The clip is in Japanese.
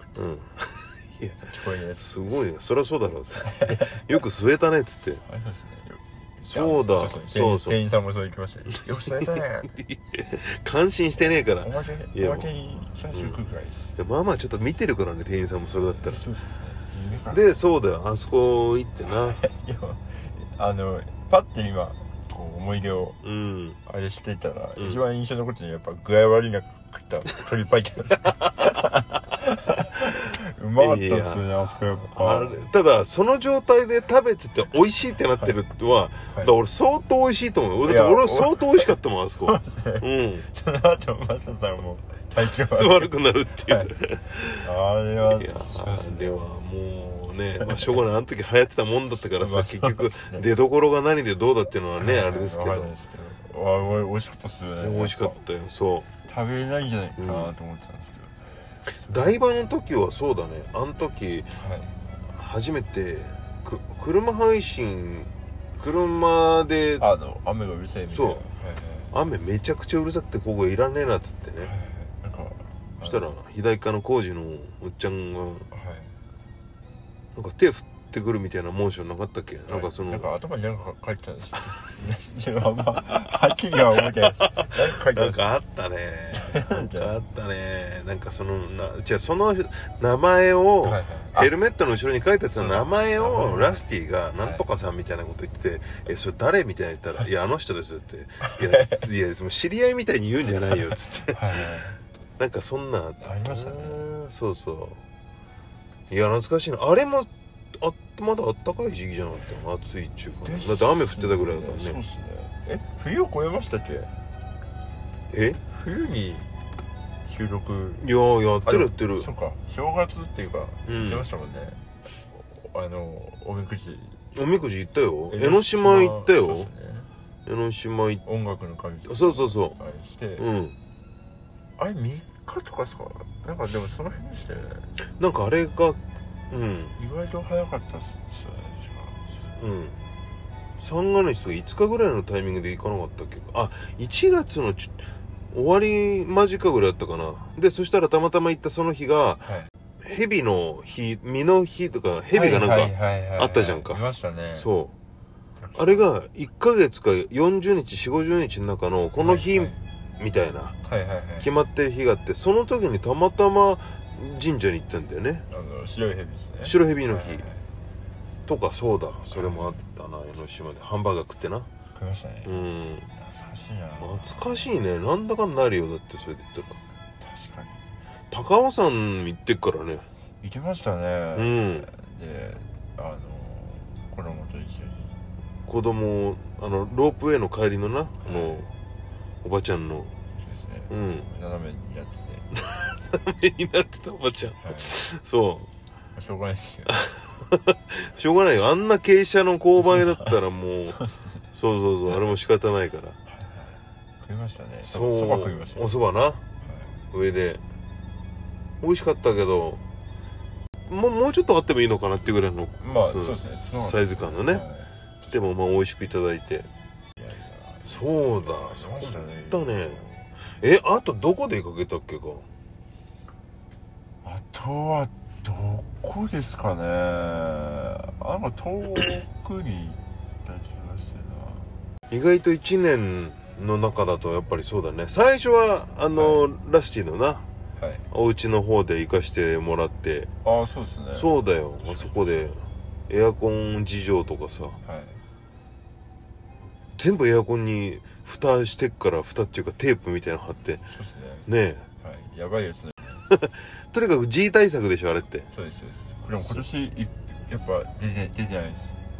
うん聞こえるやつすごいねそりゃそうだろうっつって よく吸えたねっつってあれそうですねよそうだいやそうそう店員さんもそう行きまし たよよく伝えたね感心してねえからおまけいやおまけに最初食うくらいですでまあまあちょっと見てるからね店員さんもそれだったらそうですね耳からでそうだよあそこ行ってなでもあのパッて今こう思い出をうんあれしてたら、うん一番印象残ってるのはやっぱ具合悪いな食った鶏パイ タンうまかったっすいよねやあそこやっぱあれただその状態で食べてて美味しいってなってるのは、いだから俺相当美味しいと思うよだっていや俺は相当美味しかったもんあそ こうんその後マサさんも体調悪悪いくなるっていうあれはいやそうあですねれはもうね、まあ、しょうがないあの時流行ってたもんだったから まさあ結局ね出どころが何でどうだっていうのはねはいあれですけどわかんないですけどあれ美味しかったっすよねね美味しかったよそ食べれないんじゃないかなと思ってたんですけど、う台場の時はそうだねあの時はい初めてく車配信車であの雨がうるせえみたいなそうはい雨めちゃくちゃうるさくてここいらねえなっつってはいねはいなんかそしたらはい左側の工事のおっちゃんがなんか手振ってくるみたいなモーションなかったっけなんかそのなんか頭に何か書いてたんですよいやあんまはっきりは覚えてないですなんか書いてなんたんですよかあったね なんかあったねなんかそのなじゃあその名前を、はいはいヘルメットの後ろに書いてあった名前そうをそうラスティがなんとかさんみたいなこと言ってて「えそれ誰?」みたいな言ったら「いやあの人です」 って「いやいやその知り合いみたいに言うんじゃないよ」っつっ てあはいはいなんかそんなんあったありましたねうんそうそういや懐かしいなあれもあまだあったかい時期じゃなかったの暑いっちゅうかですだって雨降ってたぐらいだからそねうっすねえ冬を越えましたっけえ冬に収録いややってるやってるそうか正月っていうかうん言ってましたもんね、あのおみくじおみくじ行ったよ江ノ島行ったそうよっすね江ノ島行っ音楽の神様そうそうそあれして、たうんあれ3日とかですかなんかでもその辺でしたよねなんかあれがうん意外と早かったっすよねうん三が日とか5日ぐらいのタイミングで行かなかったっけかあ1月のち終わり間近ぐらいだったかなでそしたらたまたま行ったその日が確かはい蛇の日身の日とか蛇がなんか、はいはいはいはいあったじゃんか見ましたねそううあれが1ヶ月か40日450日の中のこの日はいみたいなはいはいはい決まってる日があってその時にたまたま神社に行ったんだよねあの白い蛇ですね白蛇のはい日はいはいとかそうだそれもあったな江ノ島でハンバーガー食ってな食いましたねうん懐かしいな懐かしいねなんだかんだあるよだってそれで言ったら確かに高尾山行ってっからね行きましたうねんであの子供と一緒に子供あのロープウェイの帰りのなあのおばちゃんの そうですうねん斜めにやっててになってたおばちゃん はいそまあしょうがないですけどうしょうがないよあんな傾斜の勾配だったら もうそうそうそうあれも仕方ないから食いましたねそそうばそば食いましたよおそばなはい上で美味しかったけどもうもうちょっとあってもいいのかなっていうぐらいのまあそそううですねそのサイズ感のはねでもまあ美味しくいただいていいやいやそうだありましたねだねえあとどこで出かけたっけかあとはどこですかねあなんか遠くに行った気がして意外と1年の中だとやっぱりそうだね最初はあの、ラスティのななはいお家の方で行かしてもらってああそうですねうそうだよあそこでエアコン事情とかさはい全部エアコンに蓋してっから蓋っていうかテープみたいなの貼ってそうですねねえはいやばいですねとにかく G 対策でしょあれってへそうですそうですこれも今年いやっぱ出て出てないです